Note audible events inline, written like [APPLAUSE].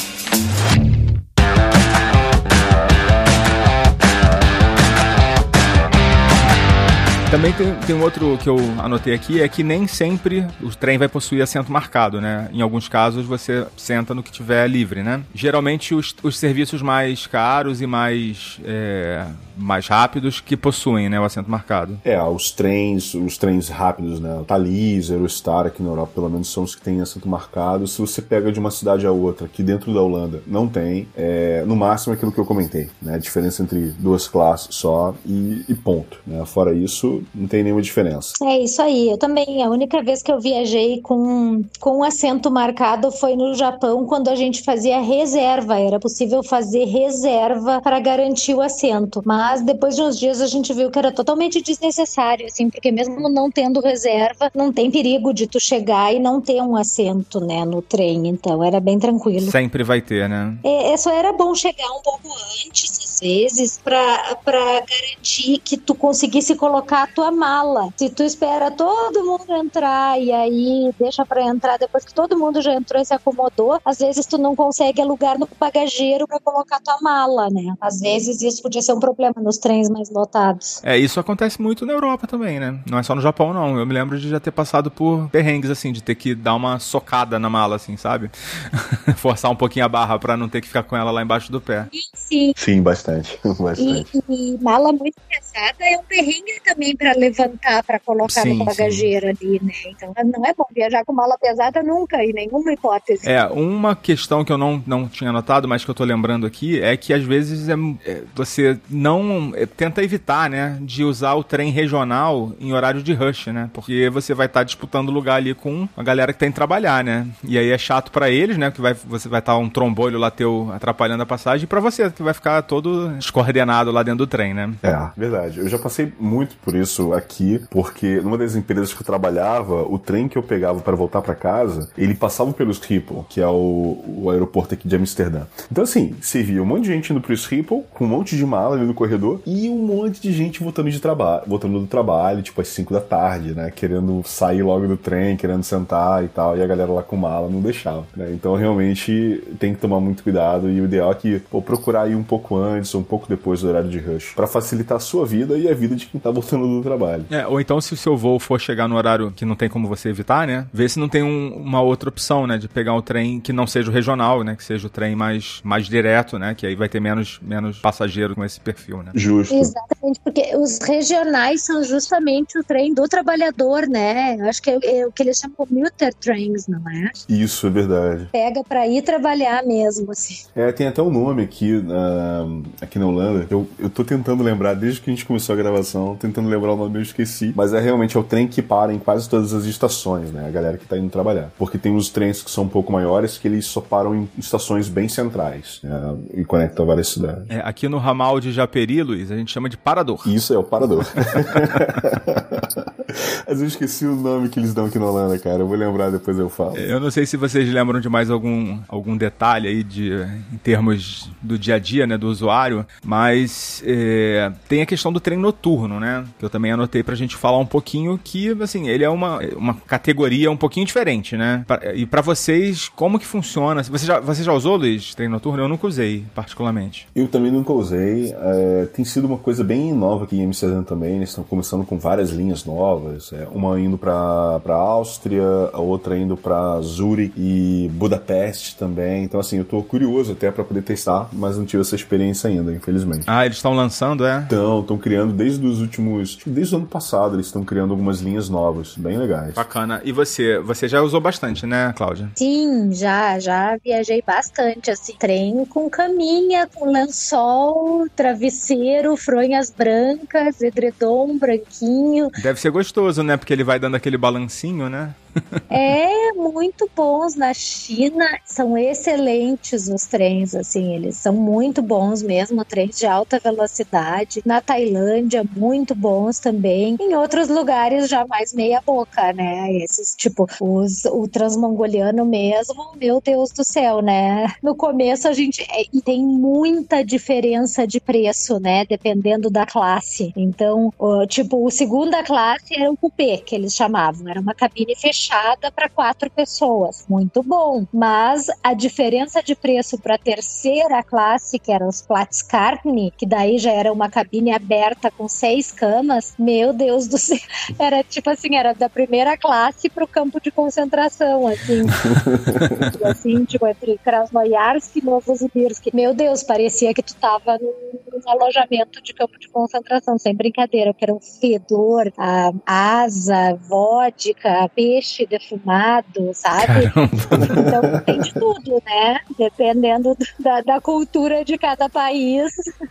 Também tem, tem um outro que eu anotei aqui, é que nem sempre o trem vai possuir assento marcado, né? Em alguns casos você senta no que tiver livre, né? Geralmente os, os serviços mais caros e mais, é, mais rápidos que possuem, né, o assento marcado. É, os trens, os trens rápidos, né? O Thalys, Eurostar aqui na Europa, pelo menos são os que têm assento marcado. Se você pega de uma cidade a outra, aqui dentro da Holanda, não tem. É, no máximo aquilo que eu comentei, né? A diferença entre duas classes só e, e ponto, né? Fora isso, não tem nenhuma diferença. É isso aí. Eu também, a única vez que eu viajei com, com um assento marcado foi no Japão, quando a gente fazia reserva. Era possível fazer reserva para garantir o assento. Mas depois de uns dias a gente viu que era totalmente desnecessário, assim, porque mesmo não tendo reserva, não tem perigo de tu chegar e não ter um assento, né, no trem. Então era bem tranquilo. Sempre vai ter, né? É, é só era bom chegar um pouco antes, às vezes, para garantir que tu conseguisse colocar tua mala. Se tu espera todo mundo entrar e aí deixa para entrar depois que todo mundo já entrou e se acomodou, às vezes tu não consegue alugar no bagageiro para colocar tua mala, né? Às vezes isso podia ser um problema nos trens mais lotados. É, isso acontece muito na Europa também, né? Não é só no Japão, não. Eu me lembro de já ter passado por perrengues, assim, de ter que dar uma socada na mala, assim, sabe? [LAUGHS] Forçar um pouquinho a barra para não ter que ficar com ela lá embaixo do pé. Sim. Sim, bastante. [LAUGHS] bastante. E, e mala muito pesada é um perrengue também para levantar, para colocar sim, no bagageiro sim. ali, né? Então não é bom viajar com mala pesada nunca, em nenhuma hipótese. É, uma questão que eu não, não tinha notado, mas que eu tô lembrando aqui, é que às vezes é, é, você não é, tenta evitar, né, de usar o trem regional em horário de rush, né? Porque você vai estar tá disputando lugar ali com a galera que tem que trabalhar, né? E aí é chato para eles, né? Que vai, você vai estar tá um trombolho lá teu atrapalhando a passagem, e pra você, que vai ficar todo descoordenado lá dentro do trem, né? É, verdade. Eu já passei muito por isso aqui, porque numa das empresas que eu trabalhava, o trem que eu pegava para voltar para casa, ele passava pelo Schiphol, que é o, o, aeroporto aqui de Amsterdã. Então, assim, você via um monte de gente indo pro Schiphol, com um monte de mala ali no corredor, e um monte de gente voltando de trabalho, voltando do trabalho, tipo às 5 da tarde, né? Querendo sair logo do trem, querendo sentar e tal, e a galera lá com mala não deixava, né? Então, realmente, tem que tomar muito cuidado, e o ideal é que, pô, procurar ir um pouco antes ou um pouco depois do horário de rush, para facilitar a sua vida e a vida de quem tá voltando do trabalho. É, ou então se o seu voo for chegar no horário que não tem como você evitar, né? Vê se não tem um, uma outra opção, né? De pegar um trem que não seja o regional, né? Que seja o trem mais, mais direto, né? Que aí vai ter menos, menos passageiro com esse perfil, né? Justo. Exatamente, porque os regionais são justamente o trem do trabalhador, né? Eu acho que é, é o que eles chamam commuter trains, não é? Isso, é verdade. Pega para ir trabalhar mesmo, assim. É, tem até um nome aqui, uh, aqui na Holanda. Eu, eu tô tentando lembrar, desde que a gente começou a gravação, tentando lembrar o nome, eu esqueci. Mas é realmente é o trem que para em quase todas as estações, né? A galera que tá indo trabalhar. Porque tem os trens que são um pouco maiores que eles só param em estações bem centrais né? e conectam várias cidades. É, aqui no ramal de Japeri, Luiz, a gente chama de parador. Isso é o parador. [LAUGHS] [LAUGHS] Mas eu esqueci o nome que eles dão aqui na Holanda, cara. Eu vou lembrar, depois eu falo. Eu não sei se vocês lembram de mais algum, algum detalhe aí de, em termos do dia a dia, né, do usuário, mas é, tem a questão do trem noturno, né, que eu também anotei pra gente falar um pouquinho que, assim, ele é uma, uma categoria um pouquinho diferente, né, e para vocês, como que funciona? Você já, você já usou, Luiz, trem noturno? Eu nunca usei, particularmente. Eu também nunca usei. É, tem sido uma coisa bem nova aqui em Amsterdã também, eles estão começando com várias linhas novas, é, uma indo para para Áustria, a outra indo para Zurich e Budapeste também. Então assim, eu tô curioso até para poder testar, mas não tive essa experiência ainda, infelizmente. Ah, eles estão lançando, é? Estão, estão criando desde os últimos, tipo, desde o ano passado eles estão criando algumas linhas novas, bem legais. Bacana. E você, você já usou bastante, né, Cláudia? Sim, já, já viajei bastante, assim, trem com caminha, com lençol, travesseiro, fronhas brancas, edredom branquinho. Deve ser gostoso, né? Porque ele vai dando aquele balancinho, né? É, muito bons. Na China são excelentes os trens, assim, eles são muito bons mesmo, trens de alta velocidade. Na Tailândia, muito bons também. Em outros lugares já mais meia boca, né? Esses, tipo, os, o transmongoliano mesmo, meu Deus do céu, né? No começo a gente. É, e tem muita diferença de preço, né? Dependendo da classe. Então, o, tipo, o segunda classe era o coupé, que eles chamavam. Era uma cabine fechada para quatro pessoas. Muito bom. Mas a diferença de preço para a terceira classe, que eram os Platzkartni, que daí já era uma cabine aberta com seis camas, meu Deus do [LAUGHS] céu. Era tipo assim, era da primeira classe pro campo de concentração, assim. [LAUGHS] assim, tipo, entre Krasnoyarsk e Novosibirsk. Meu Deus, parecia que tu tava num, num alojamento de campo de concentração, sem brincadeira, que era um fedor, a asa, vodka, peixe defumado, sabe? Caramba. Então tem de tudo, né? Dependendo da, da cultura de cada país.